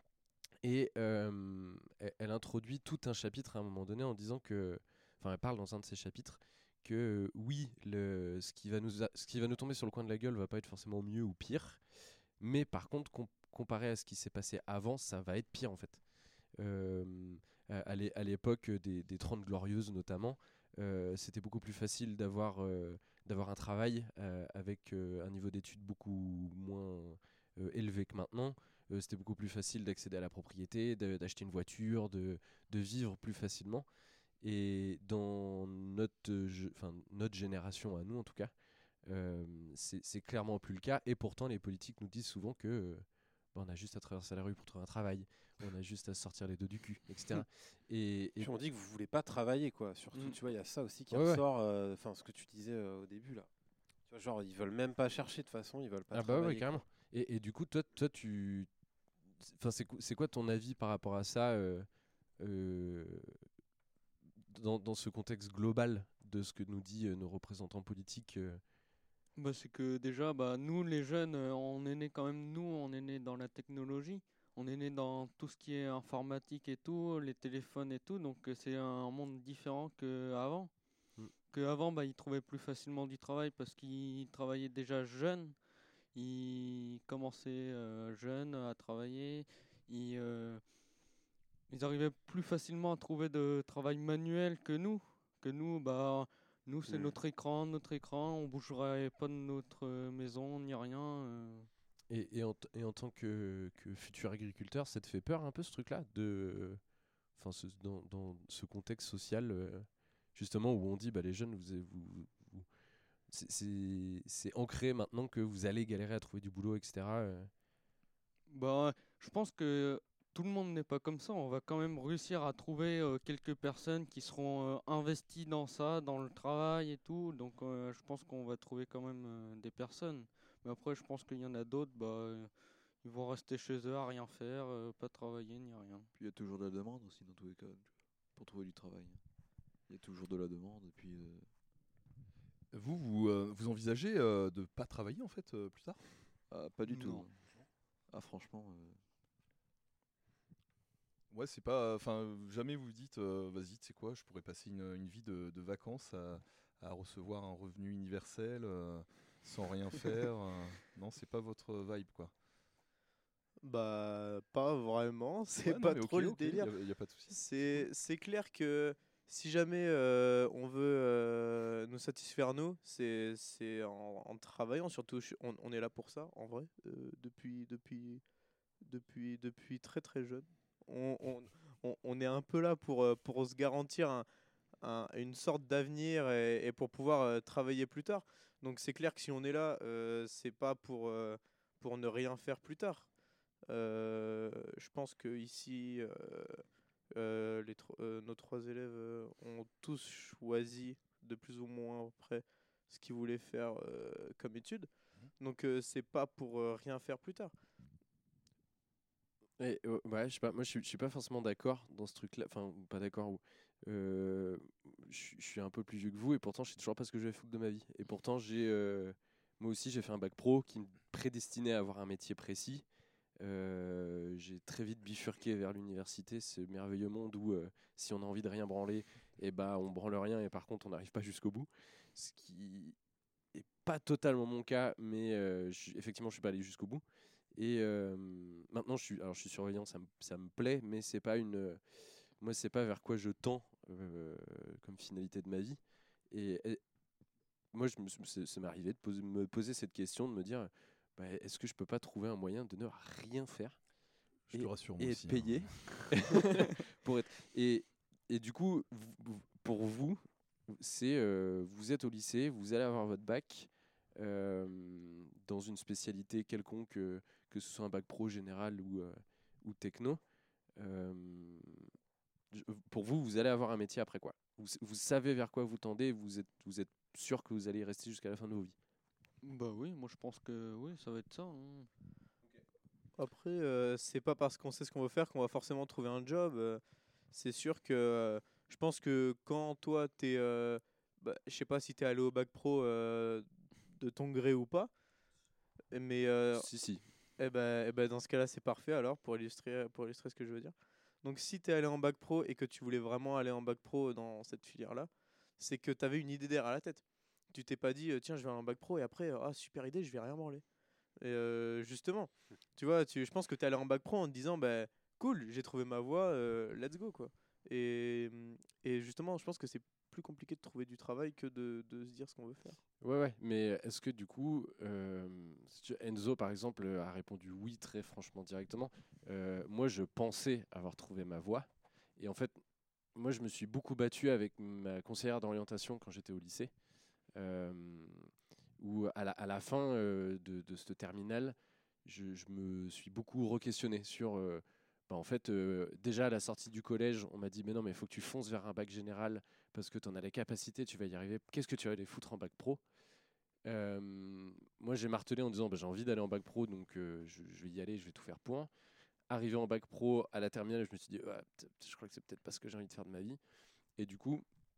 Et euh, elle, introduit tout un chapitre à un moment donné en disant que. Enfin, elle parle dans un de ses chapitres que euh, oui, le, ce, qui va nous a- ce qui va nous tomber sur le coin de la gueule va pas être forcément mieux ou pire, mais par contre, com- comparé à ce qui s'est passé avant, ça va être pire en fait. À à l'é- à l'époque des, des 30 glorieuses notamment, c'était beaucoup plus facile d'avoir un travail avec un niveau d'études beaucoup moins élevé que maintenant. C'était beaucoup plus facile d'accéder à la propriété, d'acheter une voiture, de, vivre plus facilement. Et dans notre, génération, à nous en tout cas, c'est clairement plus le cas. Et pourtant, les politiques nous disent souvent que bah, on a juste à traverser la rue pour trouver un travail, on a juste à sortir les deux du cul, etc. et, et Puis on dit que vous voulez pas travailler, quoi. Surtout, Mm. tu vois, il y a ça aussi qui Ouais, ouais. ressort. euh, Enfin, ce que tu disais euh, au début, là. Tu vois, genre, ils veulent même pas chercher de toute façon, ils veulent pas Ah bah ouais, travailler. carrément. Et, et du coup, toi, toi tu... Enfin, c'est quoi, c'est quoi ton avis par rapport à ça euh, euh, dans, dans ce contexte global de ce que nous dit euh, nos représentants politiques euh, Bah, c'est que déjà, bah, nous les jeunes, euh, on est né quand même, nous, on est né dans la technologie, on est né dans tout ce qui est informatique et tout, les téléphones et tout, donc euh, c'est un monde différent qu'avant. Mm. Qu'avant, bah, ils trouvaient plus facilement du travail parce qu'ils travaillaient déjà jeunes, ils commençaient euh, jeunes à travailler, ils, ils arrivaient plus facilement à trouver de travail manuel que nous. Que nous, bah, nous, c'est Mm. notre écran, notre écran, on bougerait pas de notre maison ni rien. euh. et, et, en, et en tant que, que futur agriculteur, ça te fait peur un peu ce truc-là de, enfin, dans, dans ce contexte social euh, justement où on dit bah les jeunes vous, vous, vous- c'est ancré maintenant que vous allez galérer à trouver du boulot, etc. euh. Bah, je pense que tout le monde n'est pas comme ça. On va quand même réussir à trouver euh, quelques personnes qui seront euh, investies dans ça, dans le travail et tout. Donc, euh, je pense qu'on va trouver quand même euh, des personnes. Mais après, je pense qu'il y en a d'autres, bah, euh, ils vont rester chez eux à rien faire, euh, pas travailler ni rien. Puis il y a toujours de la demande aussi dans tous les cas, pour trouver du travail. Il y a toujours de la demande et puis euh, Vous, vous, euh, vous envisagez euh, de pas travailler en fait euh, plus tard? Ah, pas du tout. Non. Ah franchement, euh, Ouais, c'est pas. Enfin, jamais vous dites, euh, vas-y, tu sais quoi, je pourrais passer une, une vie de, de vacances à, à recevoir un revenu universel euh, sans rien faire. euh. non, c'est pas votre vibe, quoi. Bah, pas vraiment. C'est Ouais, pas trop le délire. y a- y a pas de souci. C'est clair que si jamais euh, on veut euh, nous satisfaire, nous, c'est en, en travaillant. Surtout, on, on est là pour ça, en vrai, euh, depuis, depuis, depuis, depuis très très jeune. On, on, on- on est un peu là pour, euh, pour se garantir un- un- une sorte d'avenir et, et pour pouvoir euh, travailler plus tard. Donc c'est clair que si on est là, euh, c'est pas pour, pour ne rien faire plus tard. Je pense que ici, les tro- nos trois élèves ont tous choisi de plus ou moins près ce qu'ils voulaient faire euh, comme étude. Donc euh, c'est pas pour euh, rien faire plus tard. Ouais, je sais pas, moi je suis, suis pas forcément d'accord dans ce truc-là, enfin pas d'accord, je suis- un peu plus vieux que vous et pourtant je sais toujours pas ce que je vais foutre de ma vie. Et pourtant j'ai, moi aussi j'ai fait un bac pro qui me prédestinait à avoir un métier précis. J'ai très vite bifurqué vers l'université, ce merveilleux monde où si on a envie de rien branler, et bah on branle rien et par contre on n'arrive pas jusqu'au bout. Ce qui est pas totalement mon cas, mais effectivement je suis pas allé jusqu'au bout. Et euh, maintenant, je suis, alors je suis surveillant, ça me, ça me plaît, mais c'est pas une, euh, moi, c'est pas vers quoi je tends euh, comme finalité de ma vie. Et, et moi, je me, ça m'est arrivé de poser, me poser cette question, de me dire, bah, est-ce que je peux pas trouver un moyen de ne rien faire Je te rassure, moi et aussi, être hein. payé pour être et, et du coup vous- pour vous c'est euh, vous êtes au lycée vous allez avoir votre bac euh, dans une spécialité quelconque euh, que ce soit un bac pro général ou euh, ou techno Euh, pour vous vous allez avoir un métier après quoi vous, vous savez vers quoi vous tendez vous êtes vous êtes sûr que vous allez y rester jusqu'à la fin de vos vies Bah oui, moi je pense que oui, ça va être ça. hein. Après, euh, c'est pas parce qu'on sait ce qu'on veut faire qu'on va forcément trouver un job. euh, c'est sûr que euh, je pense que quand toi, t'es. Euh, bah, je sais pas si t'es allé au bac pro euh, de ton gré ou pas. Mais euh, si si eh ben, eh ben, dans ce cas-là, c'est parfait alors pour illustrer, pour illustrer ce que je veux dire. Donc, si tu es allé en bac pro et que tu voulais vraiment aller en bac pro dans cette filière-là, c'est que tu avais une idée derrière la tête. Tu t'es pas dit, euh, tiens, je vais aller en bac pro et après, euh, ah, super idée, je vais rien branler. Et euh, justement, tu vois, tu, je pense que tu es allé en bac pro en te disant, bah, cool, j'ai trouvé ma voie, euh, let's go, quoi. Et, et justement, je pense que c'est plus compliqué de trouver du travail que de, se dire ce qu'on veut faire. Ouais, mais est-ce que du coup, euh, Enzo par exemple a répondu oui très franchement directement. Euh, moi, je pensais avoir trouvé ma voie, et en fait, moi, je me suis beaucoup battu avec ma conseillère d'orientation quand j'étais au lycée, euh, où à la, fin euh, de, de ce terminal, je, me suis beaucoup re-questionné sur. bah, en fait, déjà à la sortie du collège, on m'a dit Mais non, mais il faut que tu fonces vers un bac général parce que tu en as les capacités, tu vas y arriver. Qu'est-ce que tu vas aller foutre en bac pro? Moi, j'ai martelé en disant bah, J'ai envie d'aller en bac pro, donc je, vais y aller, je vais tout faire pour. Arrivé en bac pro à la terminale, je me suis dit peut-être- Je crois que c'est peut-être pas ce que j'ai envie de faire de ma vie. Et du coup,